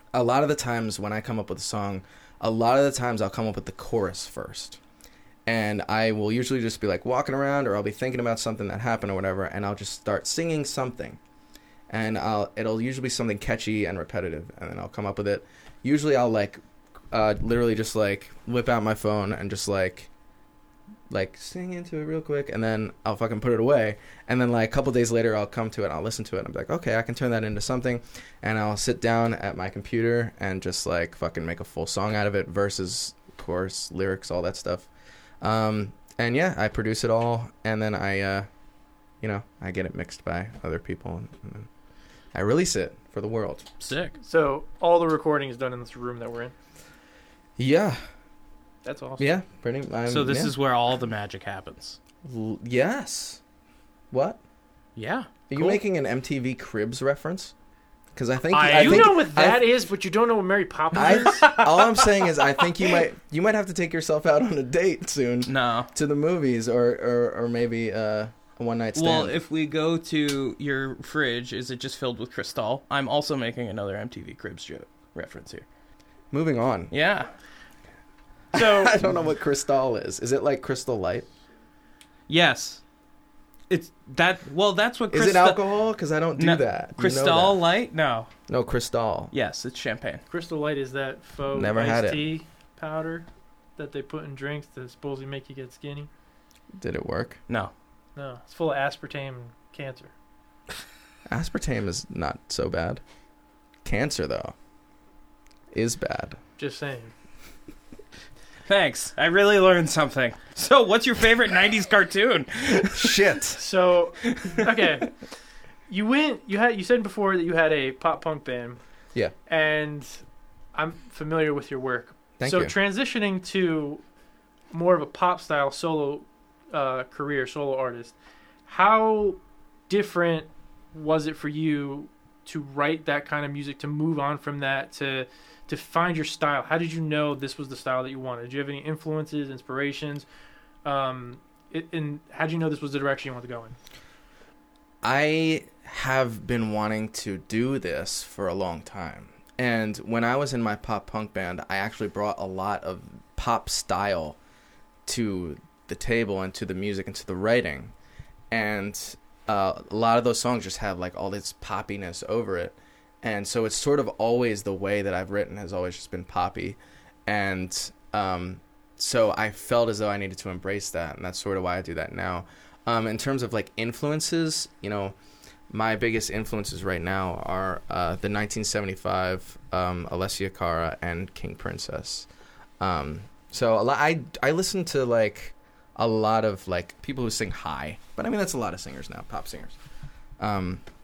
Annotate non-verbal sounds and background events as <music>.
A lot of the times when I come up with a song, a lot of the times I'll come up with the chorus first. And I will usually just be like walking around or I'll be thinking about something that happened or whatever and I'll just start singing something. And I'll it'll usually be something catchy and repetitive and then I'll come up with it. Usually I'll like uh, literally just like whip out my phone and just like like sing into it real quick and then I'll fucking put it away and then like a couple days later I'll come to it and I'll listen to it and I'll be like okay I can turn that into something and I'll sit down at my computer and just like fucking make a full song out of it verses chorus lyrics all that stuff um and yeah I produce it all and then I uh you know I get it mixed by other people and, and then I release it for the world Sick. So all the recording is done in this room that we're in. yeah That's awesome. yeah pretty I'm, so this Um, yeah. is where all the magic happens. L- yes what Yeah. Are you Cool. making an MTV Cribs reference? Because I think I- I, you think know what I- that is, but you don't know what Mary Poppins is. I, <laughs> all I'm saying is I think you might you might have to take yourself out on a date soon No. to the movies or or, or maybe uh, a one night stand. Well, if we go to your fridge, is it just filled with Cristal? I'm also making another MTV Cribs joke reference here. Moving on. <laughs> Yeah. So I don't know what Cristal is. Is it like Crystal Light? Yes. It's that. Well, that's what. Is it Cristal- alcohol? Because I don't do No, that. You know Cristal that. Light? No. No, Cristal. Yes, it's champagne. Crystal Light is that faux Never iced had it. tea powder that they put in drinks to supposedly make you get skinny. Did it work? No. No, it's full of aspartame and cancer. Aspartame is not so bad. Cancer though is bad. Just saying. Thanks. I really learned something. So, what's your favorite 90s cartoon? Shit. So, okay, you went. You had. You said before that you had a pop punk band. Yeah. And I'm familiar with your work. Thank so you. transitioning to more of a pop style solo uh, career, solo artist. How different was it for you to write that kind of music? To move on from that to to find your style. How did you know this was the style that you wanted? Did you have any influences, inspirations? Um, it, and how did you know this was the direction you wanted to go in? I have been wanting to do this for a long time. And when I was in my pop punk band, I actually brought a lot of pop style to the table and to the music and to the writing. And uh, a lot of those songs just have like all this poppiness over it. And so it's sort of always the way that I've written has always just been poppy. And um, so I felt as though I needed to embrace that. And that's sort of why I do that now. Um, in terms of like influences, you know, my biggest influences right now are uh, the 1975 um, Alessia Cara and King Princess. Um, so a lot, I I listen to like a lot of like people who sing high, but I mean that's a lot of singers now, pop singers. Um,